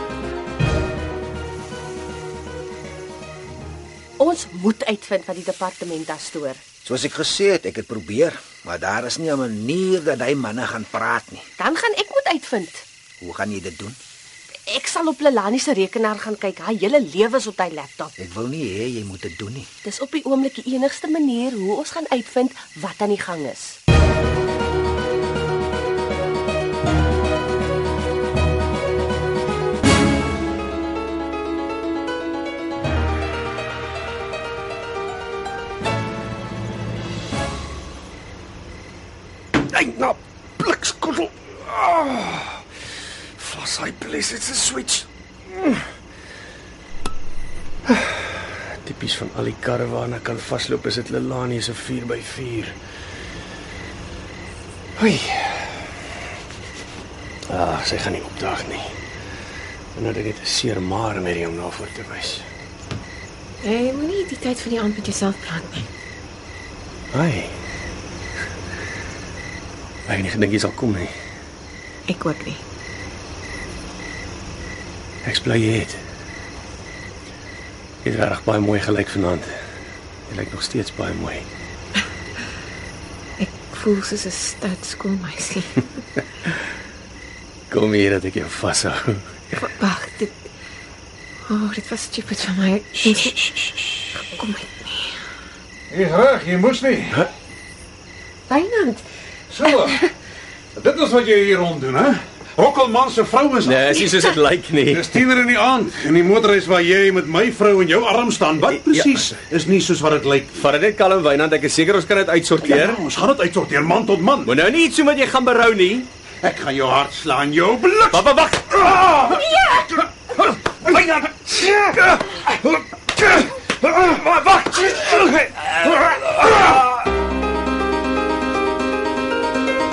Ons moet uitvind wat die departement daar stoor. Soos ek gesê het, ek het probeer, maar daar is nie 'n manier dat hy manne gaan praat nie. Dan gaan ek moet uitvind. Hoe gaan jy dit doen? Ek sal op Lelani se rekenaar gaan kyk. Haar hele lewe is op hy laptop. Ek wil nie hê jy moet dit doen nie. Dis op die oomblik die enigste manier hoe ons gaan uitvind wat aan die gang is. Hey, nou, blikskottel. Ah. Flas hy please, it's a switch. Mm. Tipies van al die karre waarna kan vasloop is dit Lelani se 4x4. Hoi. Ah, sy gaan nie opdaag nie. En nou dit het 'n seer maar met hom na voor te wys. Hey, Eh, moenie die tyd van die aand met jouself praat nie. Hi. Ek het nie gedink jy sal kom nie. Ek ook nie. Ek bly jy het. Jy het reg baie mooi gelyk vanaand. Jy lyk nog steeds baie mooi. Ek voel soos 'n stout skoolmeisie. Kom hier dat ek jou vashou. Wa- Wag, dit Oh, dit was stupid van my. Kom met nie. Ek reg, jy moes nie. Wynand, So. dit is wat jy hier rond doen, hè? Rokkelman se vrou is Nee, is nie soos dit lyk nie. Dis 10:00 in die aand en die motorreis waar jy met my vrou in jou arm staan. Wat Ja. presies is nie soos wat dit lyk. Vat dit net kalm Wynand, ek is seker ons kan dit Ja, uitsorteer. ons gaan dit uitsorteer man tot man. Moet nou nie iets so met jy gaan berou nie. Ek gaan jou hart slaan, jou blik. Ah! Wag, wag, wag. Nee! Wynand.